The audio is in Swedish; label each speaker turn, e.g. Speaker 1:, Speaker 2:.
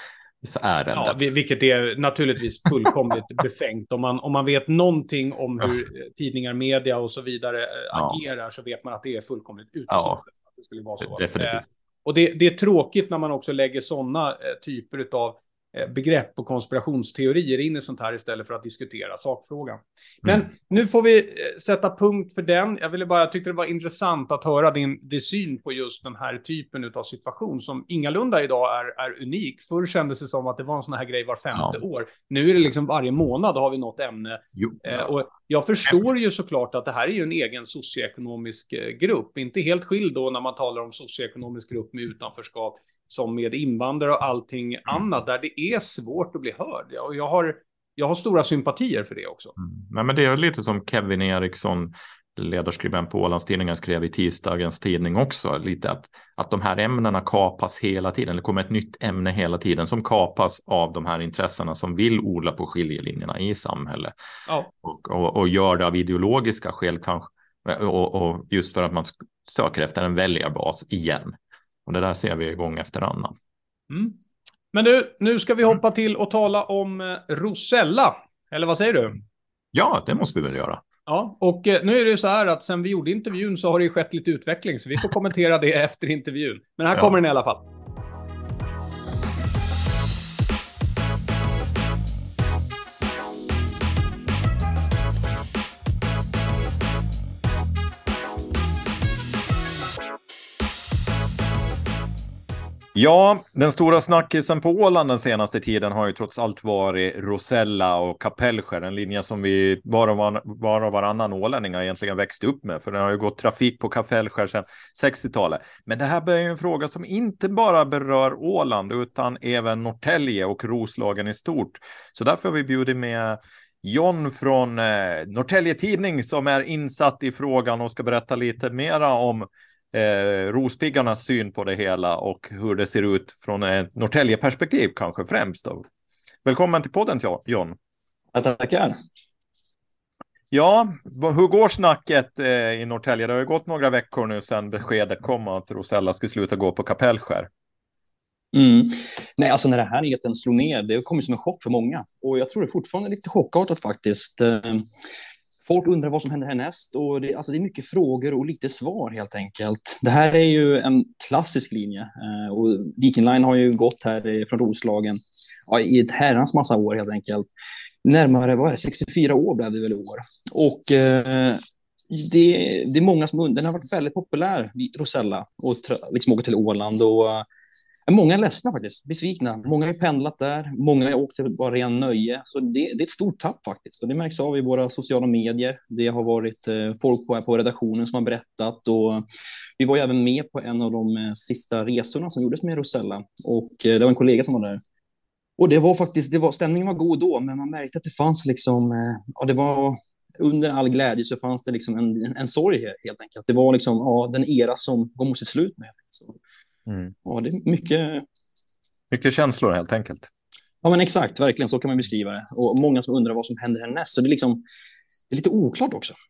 Speaker 1: ärenden.
Speaker 2: Ja, vilket är naturligtvis fullkomligt befängt. Om man, om man vet någonting om hur tidningar, media och så vidare eh, ja. agerar så vet man att det är fullkomligt uteslutet. Ja, det skulle vara så. Definitivt. Och det, det, är tråkigt när man också lägger sådana typer av Eh, begrepp och konspirationsteorier in i sånt här istället för att diskutera sakfrågan. Men mm. nu får vi eh, sätta punkt för den. Jag ville bara, jag tyckte det var intressant att höra din, din syn på just den här typen av situation som ingalunda idag är, är unik. Förr kändes det som att det var en sån här grej var femte ja. år. Nu är det liksom varje månad har vi något ämne. Jo, ja. eh, och jag förstår ju såklart att det här är ju en egen socioekonomisk eh, grupp, inte helt skild då när man talar om socioekonomisk grupp med utanförskap som med invandrare och allting mm. annat, där det är svårt att bli hörd. Och jag har, jag har stora sympatier för det också.
Speaker 1: Mm. Nej, men det är lite som Kevin Eriksson, ledarskribent på Ålandstidningen, skrev i tisdagens tidning också, lite att, att de här ämnena kapas hela tiden. Det kommer ett nytt ämne hela tiden som kapas av de här intressena som vill odla på skiljelinjerna i samhället. Ja. Och, och, och gör det av ideologiska skäl kanske. Och, och, just för att man söker efter en väljarbas igen. Och det där ser vi gång efter annan.
Speaker 2: Mm. Men du, nu ska vi hoppa till och tala om eh, Rosella. Eller vad säger du?
Speaker 1: Ja, det måste vi väl göra.
Speaker 2: Ja, och eh, nu är det ju så här att sen vi gjorde intervjun så har det ju skett lite utveckling, så vi får kommentera det efter intervjun. Men här ja. kommer den i alla fall.
Speaker 1: Ja, den stora snackisen på Åland den senaste tiden har ju trots allt varit Rosella och Kapellskär, en linje som vi var och, var, var och varannan ålänning har egentligen växt upp med, för det har ju gått trafik på Kapellskär sedan 60-talet. Men det här börjar ju en fråga som inte bara berör Åland, utan även Norrtälje och Roslagen i stort. Så därför har vi bjudit med John från eh, Norrtälje Tidning som är insatt i frågan och ska berätta lite mera om eh, Rospiggarnas syn på det hela och hur det ser ut från ett Norrtälje-perspektiv kanske främst. Då. Välkommen till podden John.
Speaker 3: Ja, tackar.
Speaker 1: Ja, hur går snacket eh, i Norrtälje? Det har ju gått några veckor nu sedan beskedet kom att Rosella skulle sluta gå på Kapellskär.
Speaker 3: Mm. Nej, alltså när det här nyheten slog ner, det kom som en chock för många. Och jag tror det fortfarande är lite chockartat faktiskt. Folk undrar vad som händer härnäst och det, alltså det är mycket frågor och lite svar helt enkelt. Det här är ju en klassisk linje eh, och Viking Line har ju gått här från Roslagen ja, i ett herrans massa år helt enkelt. Närmare vad är det, 64 år blev det väl i år. Och eh, det, det, är många som undrar. Den har varit väldigt populär, Rosella, och liksom åker till Åland. Och, Många är ledsna faktiskt, besvikna. Många har pendlat där, många har åkt till bara ren nöje. Så det, det, är ett stort tapp faktiskt. Och det märks av i våra sociala medier. Det har varit eh, folk på, på redaktionen som har berättat. Och vi var ju även med på en av de eh, sista resorna som gjordes med Rosella. Och eh, det var en kollega som var där. Och det var faktiskt, det var, stämningen var god då, men man märkte att det fanns liksom, ja det var under all glädje så fanns det liksom en, en, en sorg helt enkelt. Det var liksom, ja, den era som går mot sitt slut med. Så Mm. Ja, det är mycket...
Speaker 1: Mycket känslor helt enkelt.
Speaker 3: Ja, men exakt, verkligen så kan man beskriva det. Och många som undrar vad som händer härnäst. Så det är, liksom, det är lite oklart också.